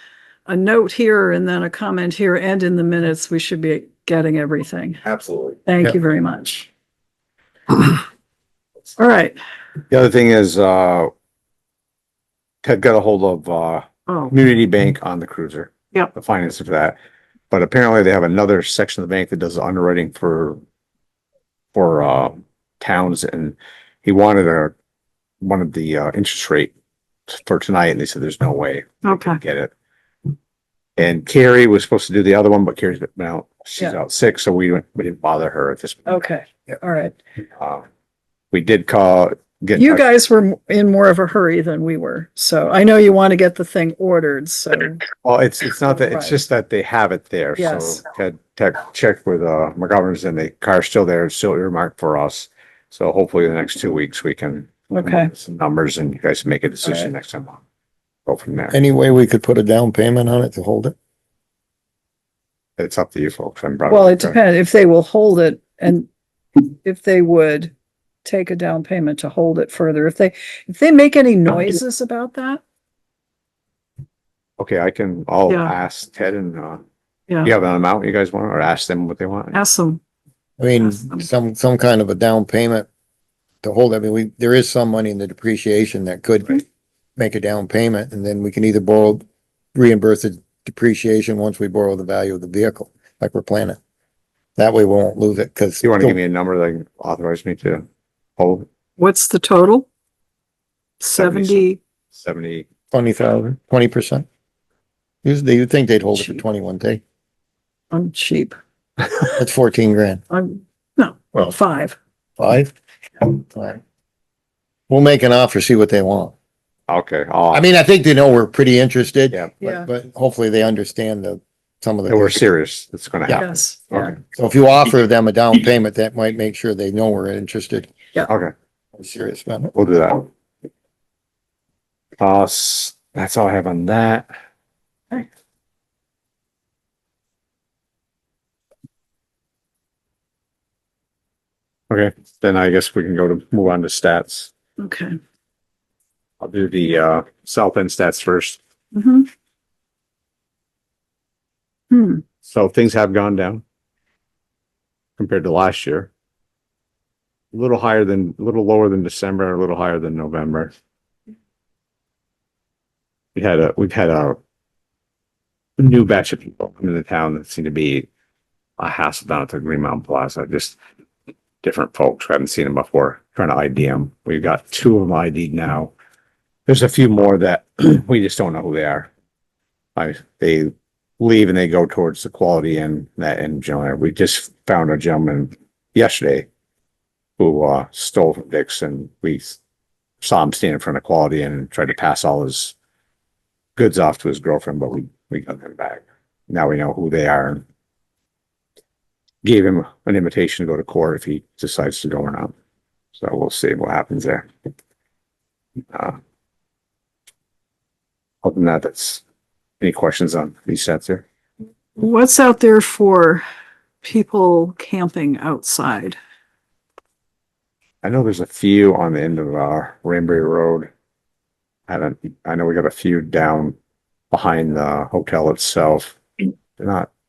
a note here and then a comment here and in the minutes, we should be getting everything. Absolutely. Thank you very much. All right. The other thing is, uh, Ted got a hold of, uh, Oh, Community Bank on the cruiser. Yep. The financing for that. But apparently they have another section of the bank that does underwriting for, for, uh, towns and he wanted a, wanted the, uh, interest rate for tonight and they said, there's no way okay. to get it. And Carrie was supposed to do the other one, but Carrie's been out, she's Yeah. out sick, so we, went- we didn't bother her at this. point. Okay. All right. Uh, We did call, get. in You touch- guys were in more of a hurry than we were. So I know you want to get the thing ordered. So, Well, it's, it's not that, it's Right. just that they have it there. So Yes. Ted, Ted checked with, uh, McGovern's and the car's still there, it's still earmarked for us. So hopefully the next two weeks we can. come up okay. with Some numbers and you guys make a decision next time. Go from there. Any way we could put a down payment on it to hold it? It's up to you folks. I'm probably- Well, it depends if they will hold it and if they would take a down payment to hold it further. If they, if they make any noises about that, Okay, I can, I'll Yeah. ask Ted and, uh, Yeah. you have an amount you guys want or ask them what they want? ask them. I mean, Awesome. some, some kind of a down payment to hold. I mean, we, there is some money in the depreciation that could Right. make a down payment and then we can either borrow, reimburse the depreciation once we borrow the value of the vehicle, like we're planning. That way we won't lose it because. You want to give me a number that authorized me to hold What's the total? Seventy- Seventy, seventy? Twenty thousand, twenty percent. Usually you'd think they'd hold it for Cheap. twenty-one day. I'm cheap. That's fourteen grand. I'm, no, Well- five. Five? We'll make an offer, see what they want. Okay, I I'll, mean, I think they know we're pretty interested. yeah, Yeah, But hopefully they understand the, some of no, we're the, serious. It's gonna happen. yes, yeah. Okay, so if you offer them a down payment, that might make sure they know we're interested. okay. We're Serious about it. We'll do that. Uh, s- that's all I have on that. Okay, then I guess we can go to move on to stats. Okay. I'll do the uh south end stats first. Mhm. Hmm, So things have gone down compared to last year. A little higher than, a little lower than December, a little higher than November. We had a, we've had a new batch of people come into town that seem to be a hassle down at the Green Mountain Plaza, just different folks. We haven't seen them before, trying to ID them. We've got two of them ID'd now. There's a few more that we just don't know who they are. I, they leave and they go towards the quality and that end generally. We just found a gentleman yesterday who uh stole from Dick's and we s- saw him standing in front of quality and tried to pass all his goods off to his girlfriend, but we we got them back. Now we know who they are. and Gave him an invitation to go to court if he decides to go or not. So we'll see what happens there. Uh, other than that, that's any questions on these sets here? what's out there for people camping outside? I know there's a few on the end of uh Ranbury Road. I don't, I know we got a few down behind the hotel itself. They're not,